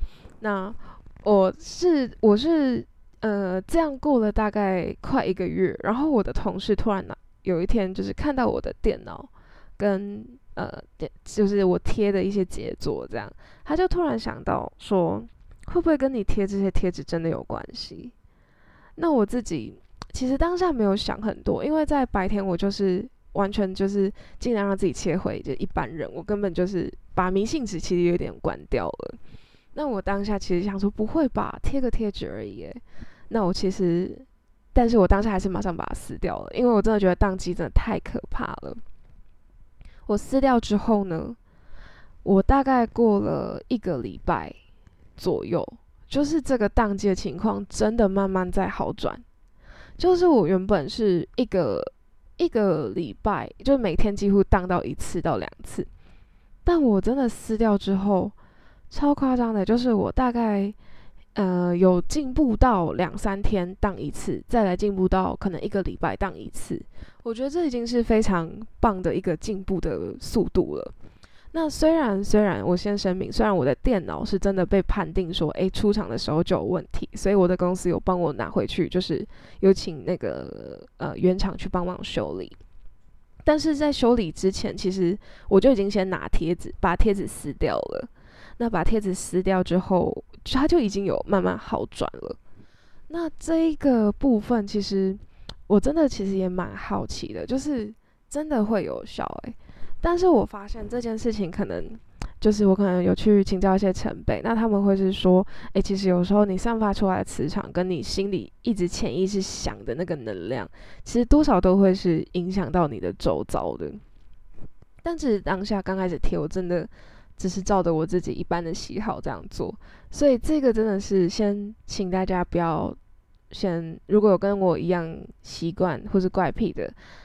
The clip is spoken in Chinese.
那我是我是呃这样过了大概快一个月，然后我的同事突然呢有一天就是看到我的电脑跟呃电就是我贴的一些杰作这样，他就突然想到说，会不会跟你贴这些贴纸真的有关系？那我自己其实当下没有想很多，因为在白天我就是完全就是尽量让自己切回就一般人，我根本就是把迷信纸其实有点关掉了。那我当下其实想说不会吧，贴个贴纸而已。那我其实，但是我当下还是马上把它撕掉了，因为我真的觉得宕机真的太可怕了。我撕掉之后呢，我大概过了一个礼拜左右。就是这个宕机的情况真的慢慢在好转。就是我原本是一个一个礼拜，就每天几乎宕到一次到两次，但我真的撕掉之后，超夸张的，就是我大概呃有进步到两三天宕一次，再来进步到可能一个礼拜宕一次。我觉得这已经是非常棒的一个进步的速度了。那虽然虽然我先声明，虽然我的电脑是真的被判定说，诶，出厂的时候就有问题，所以我的公司有帮我拿回去，就是有请那个呃原厂去帮忙修理。但是在修理之前，其实我就已经先拿贴纸把贴纸撕掉了。那把贴纸撕掉之后，它就已经有慢慢好转了。那这一个部分，其实我真的其实也蛮好奇的，就是真的会有效诶。但是我发现这件事情可能就是我可能有去请教一些前辈，那他们会是说，诶，其实有时候你散发出来的磁场，跟你心里一直潜意识想的那个能量，其实多少都会是影响到你的周遭的。但是当下刚开始贴，我真的只是照着我自己一般的喜好这样做，所以这个真的是先请大家不要先，如果有跟我一样习惯或是怪癖的。